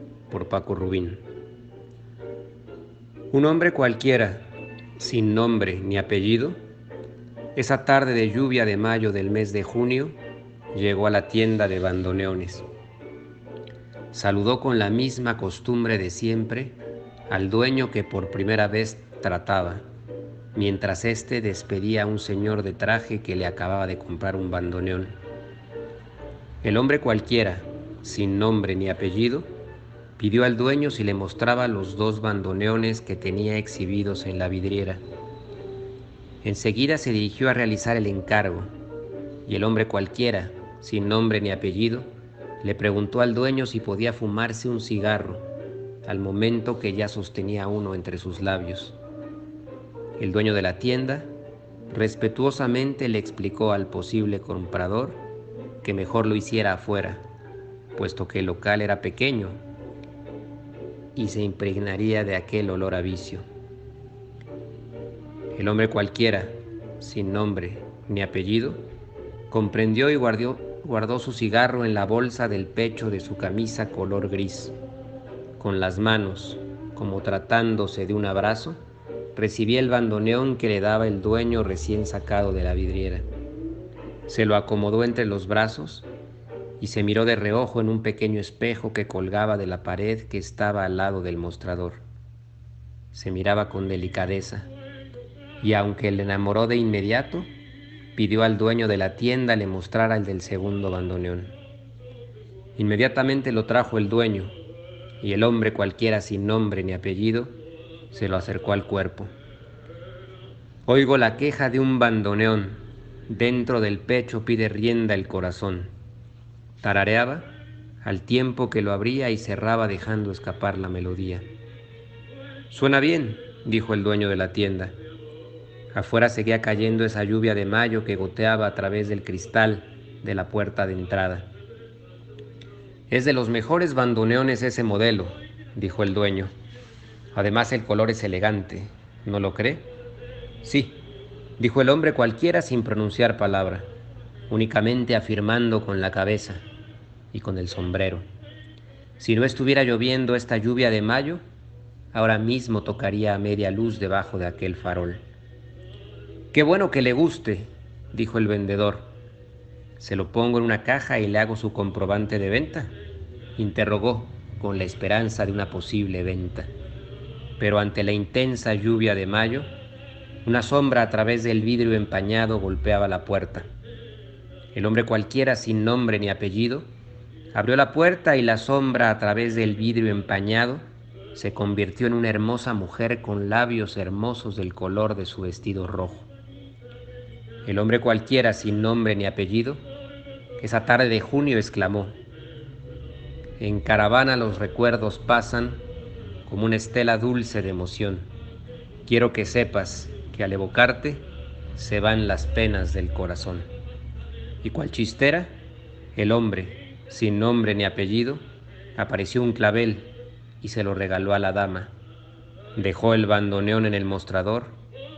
por Paco Rubín. Un hombre cualquiera, sin nombre ni apellido, esa tarde de lluvia de mayo del mes de junio, llegó a la tienda de bandoneones. Saludó con la misma costumbre de siempre al dueño que por primera vez trataba mientras éste despedía a un señor de traje que le acababa de comprar un bandoneón. El hombre cualquiera, sin nombre ni apellido, pidió al dueño si le mostraba los dos bandoneones que tenía exhibidos en la vidriera. Enseguida se dirigió a realizar el encargo, y el hombre cualquiera, sin nombre ni apellido, le preguntó al dueño si podía fumarse un cigarro, al momento que ya sostenía uno entre sus labios. El dueño de la tienda respetuosamente le explicó al posible comprador que mejor lo hiciera afuera, puesto que el local era pequeño y se impregnaría de aquel olor a vicio. El hombre cualquiera, sin nombre ni apellido, comprendió y guardó, su cigarro en la bolsa del pecho de su camisa color gris. Con las manos, como tratándose de un abrazo, recibí el bandoneón que le daba el dueño recién sacado de la vidriera. Se lo acomodó entre los brazos y se miró de reojo en un pequeño espejo que colgaba de la pared que estaba al lado del mostrador. Se miraba con delicadeza y aunque le enamoró de inmediato, pidió al dueño de la tienda le mostrara el del segundo bandoneón. Inmediatamente lo trajo el dueño y el hombre cualquiera sin nombre ni apellido se lo acercó al cuerpo. Oigo la queja de un bandoneón, dentro del pecho pide rienda el corazón. Tarareaba al tiempo que lo abría y cerraba dejando escapar la melodía. Suena bien, dijo el dueño de la tienda. Afuera seguía cayendo esa lluvia de mayo que goteaba a través del cristal de la puerta de entrada. Es de los mejores bandoneones ese modelo, dijo el dueño. Además el color es elegante, ¿no lo cree? Sí, dijo el hombre cualquiera sin pronunciar palabra, únicamente afirmando con la cabeza y con el sombrero. Si no estuviera lloviendo esta lluvia de mayo, ahora mismo tocaría a media luz debajo de aquel farol. Qué bueno que le guste, dijo el vendedor. ¿Se lo pongo en una caja y le hago su comprobante de venta? interrogó con la esperanza de una posible venta pero ante la intensa lluvia de mayo, una sombra a través del vidrio empañado golpeaba la puerta. El hombre cualquiera sin nombre ni apellido abrió la puerta y la sombra a través del vidrio empañado se convirtió en una hermosa mujer con labios hermosos del color de su vestido rojo. El hombre cualquiera sin nombre ni apellido, esa tarde de junio exclamó, En caravana los recuerdos pasan como una estela dulce de emoción. Quiero que sepas que al evocarte se van las penas del corazón. Y cual chistera, el hombre, sin nombre ni apellido, apareció un clavel y se lo regaló a la dama. Dejó el bandoneón en el mostrador